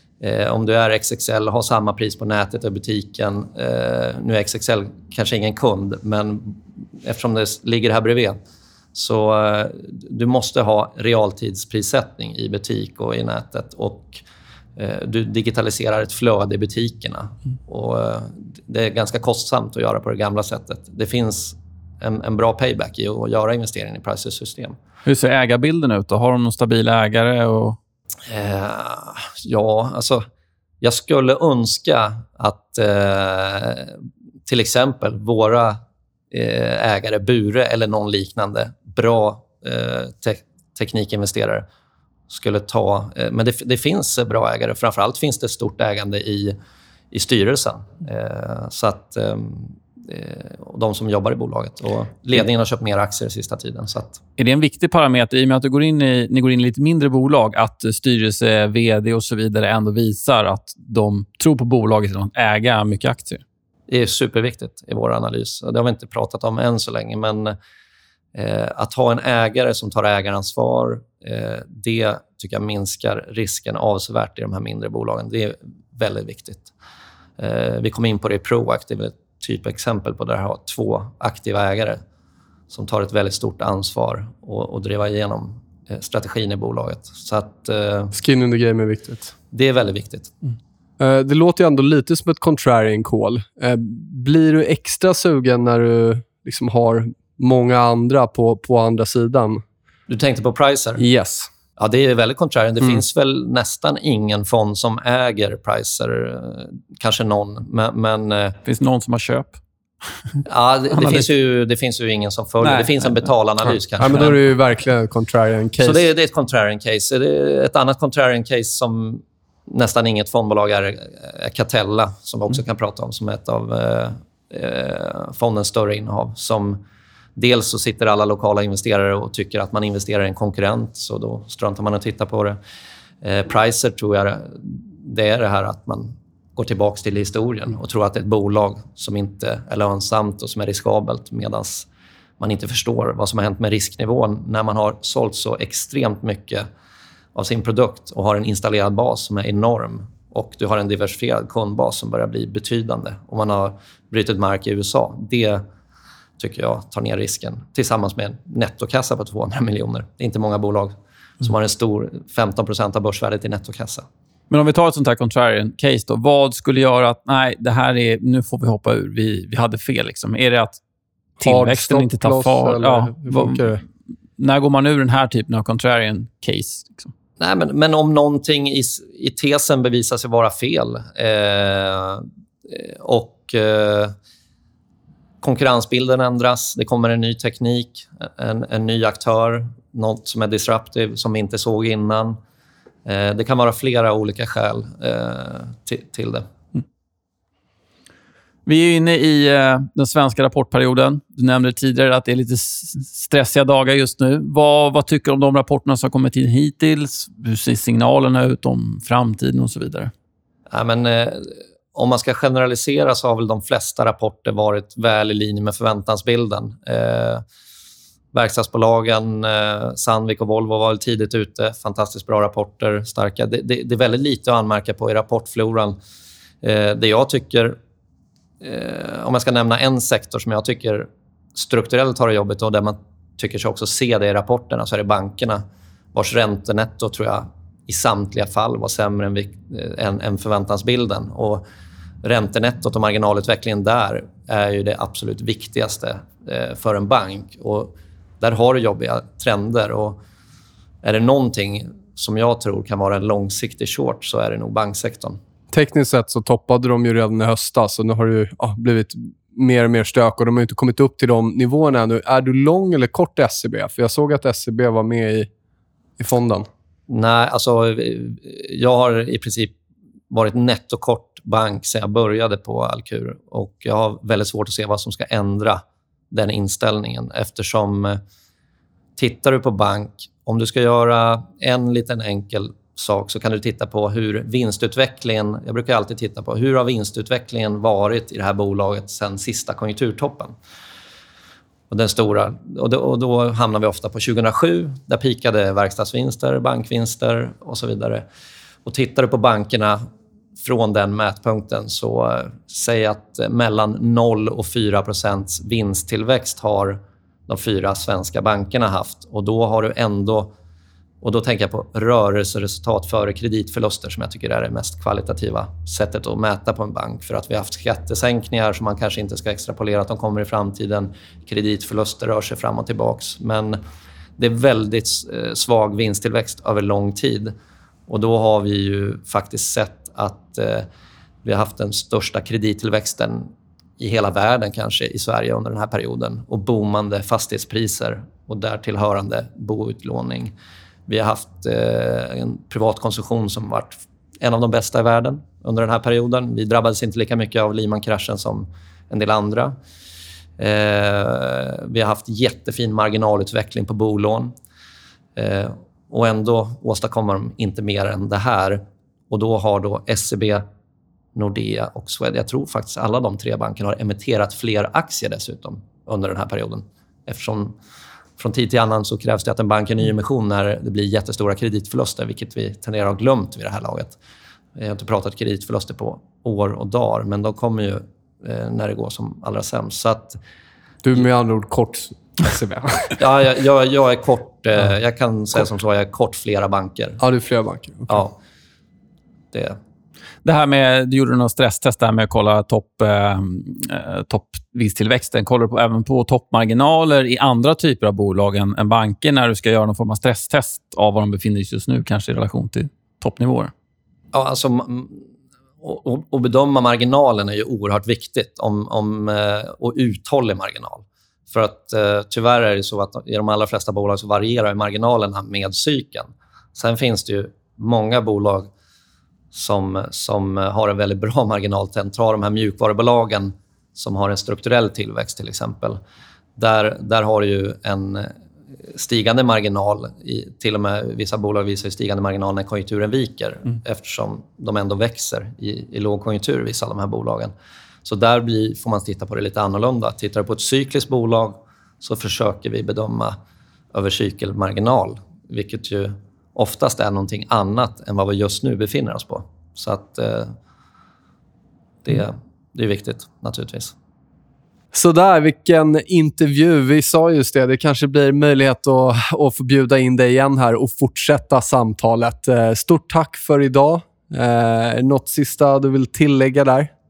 Eh, om du är XXL, har samma pris på nätet och butiken. Eh, nu är XXL kanske ingen kund, men eftersom det ligger här bredvid så eh, du måste ha realtidsprissättning i butik och i nätet. Och eh, du digitaliserar ett flöde i butikerna. Mm. Och, eh, det är ganska kostsamt att göra på det gamla sättet. Det finns en, en bra payback i att göra investeringen i Prices system. Hur ser ägarbilden ut? Då? Har de någon stabil ägare? Och... Eh, ja, alltså... Jag skulle önska att eh, till exempel våra eh, ägare, Bure eller någon liknande, bra eh, te teknikinvesterare skulle ta... Eh, men det, det, finns bra ägare. Framförallt finns det stort ägande i, i styrelsen. Eh, så att ehm, Eh, de som jobbar i bolaget. Och ledningen har köpt mer aktier sista tiden. Så att... Är det en viktig parameter, i och med att du går in i, ni går in i lite mindre bolag, att styrelse, vd och så vidare ändå visar att de tror på bolaget genom att äga mycket aktier? Det är superviktigt i vår analys. Det har vi inte pratat om än så länge, men eh, att ha en ägare som tar ägaransvar, eh, det tycker jag minskar risken avsevärt i de här mindre bolagen. Det är väldigt viktigt. Eh, vi kom in på det i Proactive typexempel på där jag har två aktiva ägare som tar ett väldigt stort ansvar och, och driva igenom eh, strategin i bolaget. Så att, eh, Skin in the game är viktigt. Det är väldigt viktigt. Mm. Eh, det låter ju ändå lite som ett contrarian call. Eh, blir du extra sugen när du liksom har många andra på, på andra sidan? Du tänkte på Pricer? Yes. Ja, det är väldigt contrarian. Det mm. finns väl nästan ingen fond som äger Pricer. Eh, kanske någon, men... men eh, finns det någon som har köp? Ja, det, det finns ju, det finns ju ingen som följer. Nej, det finns en betalanalys ja. kanske. Ja, men då är det ju verkligen ett contrarian case. Så det är, det är ett contrarian case. Det är ett annat contrarian case som nästan inget fondbolag är, är Catella, som vi också mm. kan prata om, som är ett av eh, eh fondens större innehav. Som Dels så sitter alla lokala investerare och tycker att man investerar i en konkurrent, så då struntar man att titta på det. Eh, Pricer tror jag det är det här att man går tillbaka till historien och tror att det är ett bolag som inte är lönsamt och som är riskabelt medan man inte förstår vad som har hänt med risknivån när man har sålt så extremt mycket av sin produkt och har en installerad bas som är enorm och du har en diversifierad kundbas som börjar bli betydande och man har brutit mark i USA. Det tycker jag tar ner risken tillsammans med en nettokassa på 200 miljoner. Det är inte många bolag som har en stor 15% av börsvärdet i nettokassa. Men om vi tar ett sånt här contrarian case, då, vad skulle göra att nej, det här är, nu får vi hoppa ur, vi, vi hade fel? Liksom. Är det att tillväxten inte tar fart? Ja, vad, när går man ur den här typen av contrarian case? Liksom? Nej, men, men om någonting i, i tesen bevisar sig vara fel eh, och eh, konkurrensbilden ändras. Det kommer en ny teknik, en, en ny aktör, nåt som är disruptive som vi inte såg innan. Eh, det kan vara flera olika skäl eh, till, till, det. Mm. Vi är inne i eh, den svenska rapportperioden. Du nämnde tidigare att det är lite stressiga dagar just nu. Vad, vad tycker du om de rapporterna som har kommit in hittills? Hur ser signalerna ut om framtiden och så vidare? Ja, men, eh, om man ska generalisera så har väl de flesta rapporter varit väl i linje med förväntansbilden. Eh, verkstadsbolagen, eh, Sandvik och Volvo var väl tidigt ute. Fantastiskt bra rapporter, starka. Det, det, det är väldigt lite att anmärka på i rapportfloran. Eh, det jag tycker eh, om jag ska nämna en sektor som jag tycker strukturellt har det jobbigt och där man tycker sig också se det i rapporterna så är det bankerna vars räntenetto tror jag i samtliga fall var sämre än, vi, eh, än, än förväntansbilden. Och räntenettot och marginalutvecklingen där är ju det absolut viktigaste eh, för en bank. Och där har du jobbiga trender. Och är det någonting som jag tror kan vara en långsiktig short så är det nog banksektorn. Tekniskt sett så toppade de ju redan i höstas och nu har det ja, blivit mer och mer stök och de har inte kommit upp till de nivåerna ännu. Är du lång eller kort SEB? För jag såg att SEB var med i, i fonden. Nej, alltså jag har i princip varit nettokort bank sen jag började på Alkur. Och jag har väldigt svårt att se vad som ska ändra den inställningen eftersom eh, tittar du på bank, om du ska göra en liten enkel sak så kan du titta på hur vinstutvecklingen... Jag brukar alltid titta på hur har vinstutvecklingen varit i det här bolaget sen sista konjunkturtoppen. Och den stora, och då, och då hamnar vi ofta på 2007. Där pikade verkstadsvinster, bankvinster och så vidare. Och tittar du på bankerna från den mätpunkten så eh, säg att eh, mellan 0 och 4 procents vinsttillväxt har de fyra svenska bankerna haft. Och då har du ändå och Då tänker jag på rörelseresultat före kreditförluster som jag tycker är det mest kvalitativa sättet att mäta på en bank. För att vi har haft skattesänkningar som man kanske inte ska extrapolera att de kommer i framtiden. Kreditförluster rör sig fram och tillbaka. Men det är väldigt eh, svag vinsttillväxt över lång tid. Och Då har vi ju faktiskt sett att eh, vi har haft den största kredittillväxten i hela världen kanske i Sverige under den här perioden. Och boomande fastighetspriser och därtill hörande boutlåning. Vi har haft eh, en privat konsumtion som varit en av de bästa i världen under den här perioden. Vi drabbades inte lika mycket av Lehman-kraschen som en del andra. Eh, vi har haft jättefin marginalutveckling på bolån. Eh, och ändå åstadkommer de inte mer än det här. Och Då har då SEB, Nordea och Swedbank... Jag tror faktiskt alla de tre bankerna har emitterat fler aktier dessutom under den här perioden. Eftersom från tid till annan så krävs det att en bank gör nyemission när det blir jättestora kreditförluster, vilket vi tenderar att ha glömt vid det här laget. Jag har inte pratat kreditförluster på år och dagar, men de kommer ju eh, när det går som allra sämst. Så att, du är med andra ord kort SEB? ja, jag, jag, jag, är kort. Eh, jag kan säga kort. som så, jag är kort flera banker. Ja, du är flera banker. Okay. Ja. Det, det här med, du gjorde någon stresstest där med att kolla topp, eh, eh toppvinsttillväxten. Kollar du på, även på toppmarginaler i andra typer av bolag än, än banker när du ska göra någon form av stresstest av var de befinner sig just nu, kanske i relation till toppnivåer? Ja, alltså... Att bedöma marginalen är ju oerhört viktigt om, om, eh, och uthållig marginal. För att eh, tyvärr är det så att i de allra flesta bolag så varierar marginalerna med cykeln. Sen finns det ju många bolag som, som har en väldigt bra marginal. Ta de här mjukvarubolagen som har en strukturell tillväxt till exempel. Där, där har du ju en stigande marginal. I, till och med vissa bolag visar stigande marginal när konjunkturen viker mm. eftersom de ändå växer i, i lågkonjunktur, vissa av de här bolagen. Så där blir, får man titta på det lite annorlunda. Tittar du på ett cykliskt bolag så försöker vi bedöma över cykelmarginal, vilket ju oftast är någonting annat än vad vi just nu befinner oss på. Så att eh, det, det är viktigt naturligtvis. Sådär, vilken intervju. Vi sa just det, det kanske blir möjlighet att, att få bjuda in dig igen här och fortsätta samtalet. Eh, stort tack för idag. Eh, något sista du vill tillägga där?